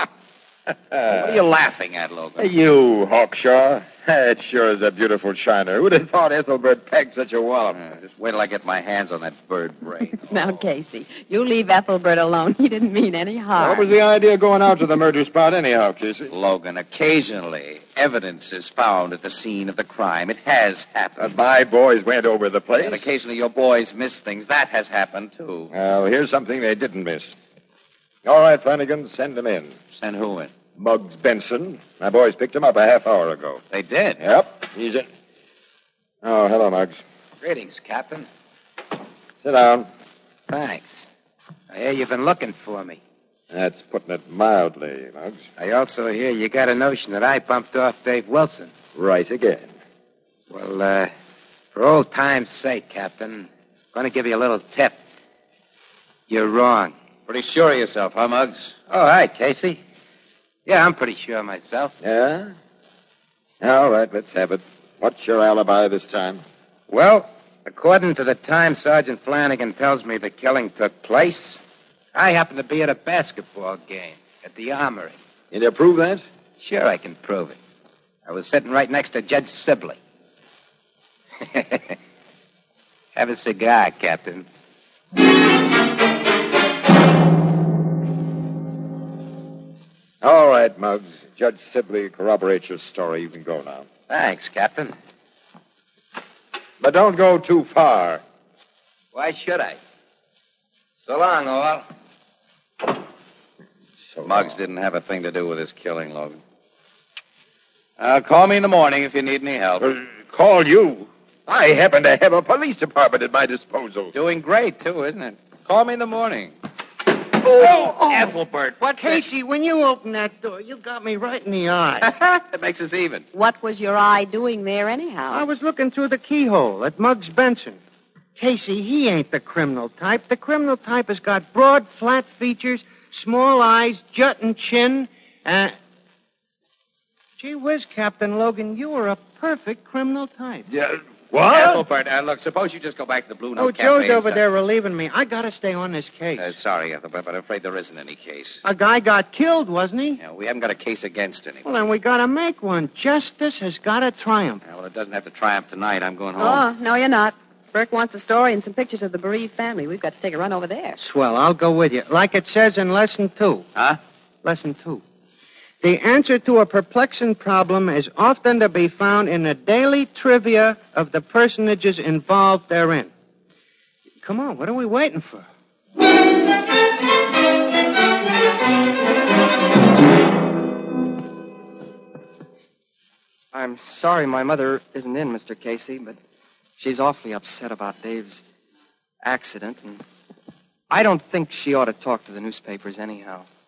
what are you laughing at, Logan? Hey, you, Hawkshaw. It sure is a beautiful shiner. Who'd have thought Ethelbert pegged such a wallop? Uh, just wait till I get my hands on that bird brain. Now, Casey, you leave Ethelbert alone. He didn't mean any harm. What was the idea of going out to the murder spot anyhow, Casey? Logan, occasionally evidence is found at the scene of the crime. It has Uh, happened. my boys went over the place. and occasionally your boys miss things. That has happened, too. Well, here's something they didn't miss. All right, Flanagan, send them in. Send who in? Muggs Benson. My boys picked him up a half hour ago. They did. Yep, he's in. Oh, hello, Muggs. Greetings, Captain. Sit down. Thanks. I hear you've been looking for me. That's putting it mildly, Muggs. I also hear you got a notion that I bumped off Dave Wilson. Right again. Well, uh, for old time's sake, Captain, I'm going to give you a little tip. You're wrong. Pretty sure of yourself, huh, Muggs? All right, Oh, Casey. Yeah, I'm pretty sure myself. Yeah? All right, let's have it. What's your alibi this time? Well, according to the time Sergeant Flanagan tells me the killing took place, I happened to be at a basketball game at the Armory. Can you prove that? Sure, I can prove it. I was sitting right next to Judge Sibley. Have a cigar, Captain. All right, Muggs. Judge Sibley corroborates your story. You can go now. Thanks, Captain. But don't go too far. Why should I? So long, all. So Muggs didn't have a thing to do with his killing, Logan. Uh, call me in the morning if you need any help. Uh, call you. I happen to have a police department at my disposal. Doing great, too, isn't it? Call me in the morning. Oh, Ethelbert, what Casey, when you opened that door, you got me right in the eye. that makes us even. What was your eye doing there, I anyhow? was looking through the keyhole at Muggs Benson. Casey, he ain't the criminal type. The criminal type has got broad, flat features, small eyes, jutting chin, and. Gee whiz, Captain Logan, you are a perfect criminal type. Yeah. Ethelbert, uh, look, suppose you just go back to the Blue Note oh, Cafe Joe's and over stuff. there relieving me. I gotta stay on this case. Uh, sorry, Ethelbert, but I'm afraid there isn't any case. A guy got killed, wasn't he? You know, we haven't got a case against anyone. Well, then we gotta make one. Justice has gotta triumph. Uh, well, it doesn't have to triumph tonight. I'm going home. Oh, no, you're not. Burke wants a story and some pictures of the bereaved family. We've got to take a run over there. Swell, I'll go with you. Like it says in lesson two. Huh? Lesson two. The answer to a perplexing problem is often to be found in the daily trivia of the personages involved therein. Come on, what are we waiting for? I'm sorry my mother isn't in, Mr. Casey, but she's awfully upset about Dave's accident, and I don't think she ought to talk to the newspapers anyhow.